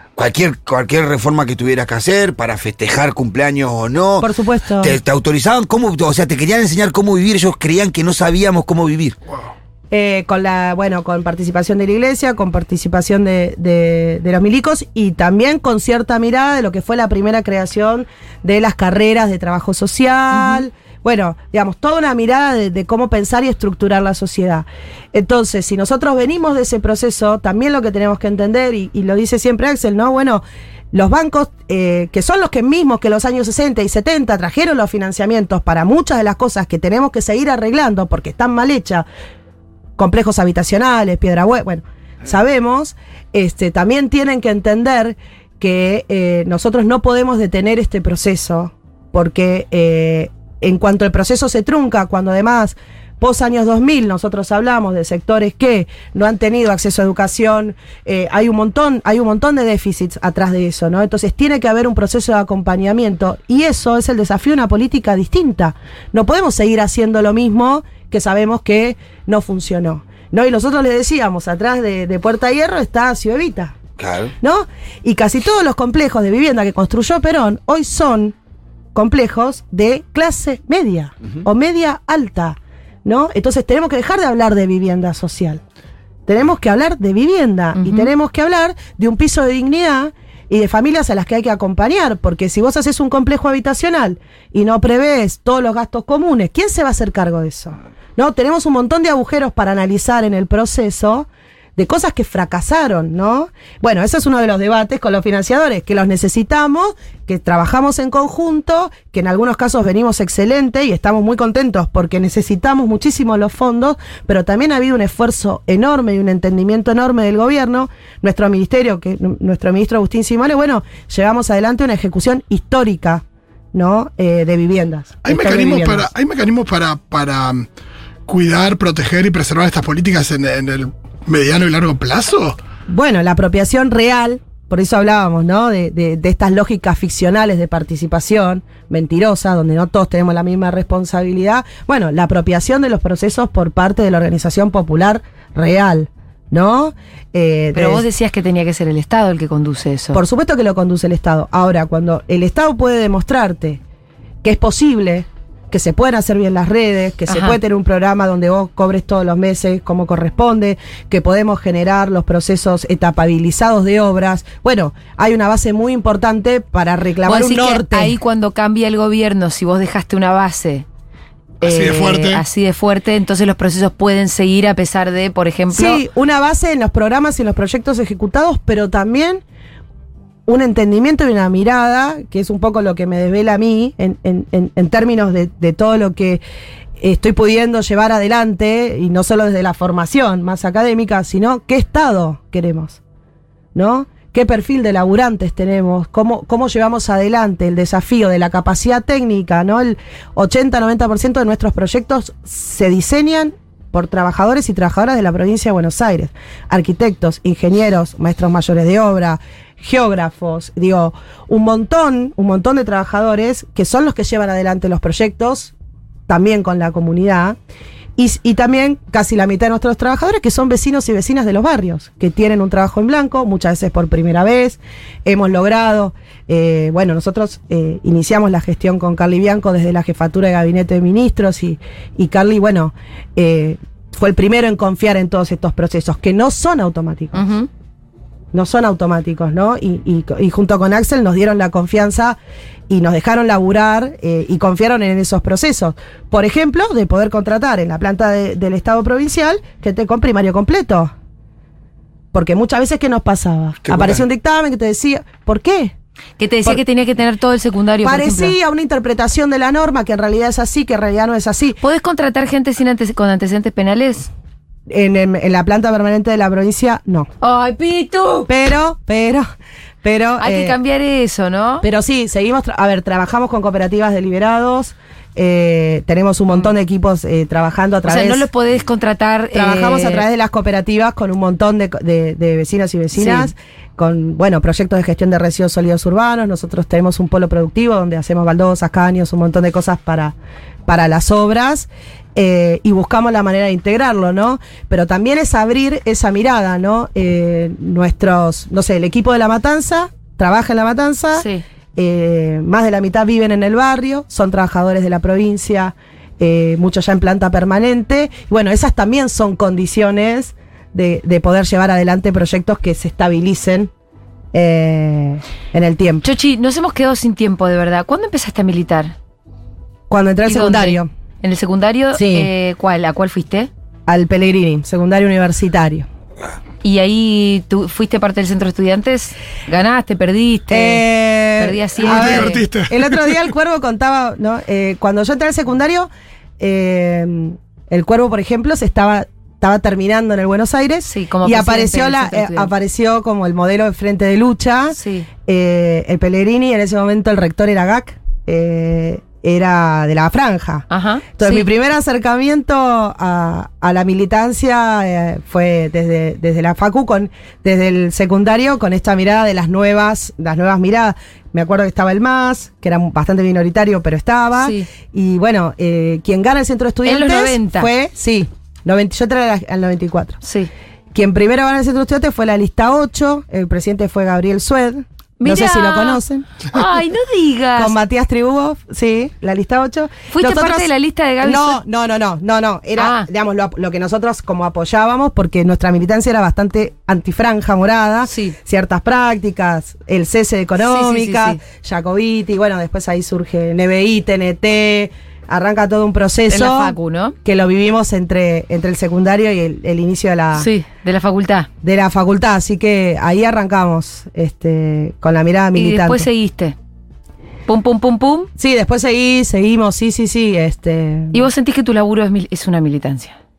cualquier, cualquier reforma que tuvieras que hacer, para festejar cumpleaños o no. Por supuesto. Te, te autorizaban cómo, o sea, te querían enseñar cómo vivir, ellos creían que no sabíamos cómo vivir. Eh, con la, bueno, con participación de la iglesia, con participación de, de- de los milicos y también con cierta mirada de lo que fue la primera creación de las carreras de trabajo social. Bueno, digamos, toda una mirada de, de cómo pensar y estructurar la sociedad. Entonces, si nosotros venimos de ese proceso, también lo que tenemos que entender, y, y lo dice siempre Axel, ¿no? Bueno, los bancos, eh, que son los que mismos que los años 60 y 70 trajeron los financiamientos para muchas de las cosas que tenemos que seguir arreglando porque están mal hechas, complejos habitacionales, piedra hue- bueno, sabemos, este, también tienen que entender que eh, nosotros no podemos detener este proceso, porque eh, en cuanto el proceso se trunca, cuando además Post años 2000 nosotros hablamos de sectores que no han tenido acceso a educación, eh, hay un montón, hay un montón de déficits atrás de eso, ¿no? Entonces tiene que haber un proceso de acompañamiento y eso es el desafío de una política distinta. No podemos seguir haciendo lo mismo que sabemos que no funcionó. ¿no? Y nosotros le decíamos, atrás de, de Puerta Hierro está Ciudad Evita. Claro. ¿no? Y casi todos los complejos de vivienda que construyó Perón hoy son complejos de clase media o media alta, ¿no? Entonces tenemos que dejar de hablar de vivienda social. Tenemos que hablar de vivienda y tenemos que hablar de un piso de dignidad y de familias a las que hay que acompañar, porque si vos haces un complejo habitacional y no prevés todos los gastos comunes, ¿quién se va a hacer cargo de eso? ¿No? Tenemos un montón de agujeros para analizar en el proceso de cosas que fracasaron, ¿no? Bueno, ese es uno de los debates con los financiadores, que los necesitamos, que trabajamos en conjunto, que en algunos casos venimos excelente y estamos muy contentos porque necesitamos muchísimo los fondos, pero también ha habido un esfuerzo enorme y un entendimiento enorme del gobierno. Nuestro ministerio, que nuestro ministro Agustín Simone, bueno, llevamos adelante una ejecución histórica, ¿no? Eh, de viviendas. ¿Hay mecanismos, viviendas. para, ¿Hay mecanismos para, para cuidar, proteger y preservar estas políticas en, en el mediano y largo plazo? Bueno, la apropiación real, por eso hablábamos, ¿no? De, de- de estas lógicas ficcionales de participación mentirosa, donde no todos tenemos la misma responsabilidad. Bueno, la apropiación de los procesos por parte de la organización popular real, ¿no? Eh, Pero de- vos decías que tenía que ser el Estado el que conduce eso. por supuesto que lo conduce el Estado. Ahora, cuando el Estado puede demostrarte que es posible, que se pueden hacer bien las redes, que se puede tener un programa donde vos cobres todos los meses como corresponde, que podemos generar los procesos etapabilizados de obras. Bueno, hay una base muy importante para reclamar un decís que norte. ahí cuando cambia el gobierno, si vos dejaste una base eh, Así de fuerte. así de fuerte, entonces los procesos pueden seguir a pesar de, por ejemplo, Sí, una base en los programas y en los proyectos ejecutados, pero también un entendimiento y una mirada, que es un poco lo que me desvela a mí en, términos de, de todo lo que estoy pudiendo llevar adelante, y no solo desde la formación más académica, sino qué estado queremos, ¿no? ¿Qué perfil de laburantes tenemos? ¿Cómo, cómo llevamos adelante el desafío de la capacidad técnica? ¿no? El 80-90% de nuestros proyectos se diseñan por trabajadores y trabajadoras de la provincia de Buenos Aires. Arquitectos, ingenieros, maestros mayores de obra, geógrafos, digo, un montón, un montón de trabajadores que son los que llevan adelante los proyectos, también con la comunidad. Y, también casi la mitad de nuestros trabajadores que son vecinos y vecinas de los barrios, que tienen un trabajo en blanco, muchas veces por primera vez. Hemos logrado, eh, bueno, nosotros eh, iniciamos la gestión con Carly Bianco desde la jefatura de gabinete de ministros y, y Carly, bueno, eh, fue el primero en confiar en todos estos procesos, que no son automáticos. No son automáticos, ¿no? Y, y- y junto con Axel nos dieron la confianza y nos dejaron laburar eh, y confiaron en esos procesos. Por ejemplo, de poder contratar en la planta de- del Estado provincial gente con primario completo. Porque muchas veces, ¿qué nos pasaba? Qué buena. un dictamen que te decía, ¿por qué? que te decía Por- que tenía que tener todo el secundario. por. Parecía una interpretación de la norma que en realidad es así, que en realidad no es así. ¿Podés contratar gente sin antes- con antecedentes penales? En, en- en la planta permanente de la provincia, no. ¡Ay, Pitu! Pero, pero, pero. Hay que eh, cambiar eso, ¿no? Pero sí, seguimos, a ver, trabajamos con cooperativas de liberados, eh, tenemos un montón de equipos eh, trabajando a o través... sea, no lo podés contratar. Trabajamos eh, a través de las cooperativas con un montón de, de- de vecinos y vecinas, con, bueno, proyectos de gestión de residuos sólidos urbanos. Nosotros tenemos un polo productivo donde hacemos baldosas, caños, un montón de cosas para, para las obras. Eh, y buscamos la manera de integrarlo, ¿no? Pero también es abrir esa mirada, ¿no? Eh, nuestros, no sé, el equipo de la matanza trabaja en la matanza, Sí. eh, más de la mitad viven en el barrio, son trabajadores de la provincia, muchos ya en planta permanente. Bueno, esas también son condiciones de, de poder llevar adelante proyectos que se estabilicen en el tiempo. Chochi, nos hemos quedado sin tiempo, de verdad. ¿Cuándo empezaste a militar? Cuando entré al ¿Y secundario? ¿En el secundario? Sí. eh, ¿Cuál? ¿A cuál fuiste? al Pellegrini, secundario universitario. ¿Y ahí tú fuiste parte del centro de estudiantes? ¿Ganaste? ¿Perdiste? Eh, Perdí ¿Cómo a te ver, divertiste? El otro día el cuervo contaba, ¿no? Eh, cuando yo entré al secundario, eh, el cuervo, por ejemplo, se estaba, estaba terminando en el Buenos Aires Sí, como y apareció la, eh, apareció como el modelo de frente de lucha. Sí. Eh, el Pellegrini, en ese momento el rector era GAC, eh, era de la franja. Ajá. Entonces, sí. mi primer acercamiento a, a la militancia eh, fue desde, desde la Facu, con, desde el secundario, con esta mirada de las nuevas, las nuevas miradas. Me acuerdo que estaba el MAS, que era bastante minoritario, pero estaba. Sí. Y bueno, eh, quien gana el centro de En los estudiantes 90. fue, sí, 90, yo entré al- al 94. Sí. Quien primero gana el centro de estudiantes fue la lista 8, el presidente fue Gabriel Sued. No sé si lo conocen. Ay, no digas. Con Matías Tribúov, sí, la lista 8. ¿Fuiste parte de la lista de Gaby No, no, no, no, no, no. Era, Ah. digamos, lo, lo que nosotros como apoyábamos, porque nuestra militancia era bastante antifranja morada. Sí. Ciertas prácticas, el cese de económica, Sí, sí, Jacobiti, bueno, después ahí surge NBI, TNT, arranca todo un proceso. En la Facu, ¿no? Que lo vivimos entre, entre el secundario y el, el inicio de la, Sí, de la facultad. de la facultad. Así que ahí arrancamos este, con la mirada Y militante. después seguiste. Pum, pum, pum, pum. Sí, después seguí, seguimos, sí, sí, sí. Este, Y vos sentís que tu laburo es, mil- es una militancia.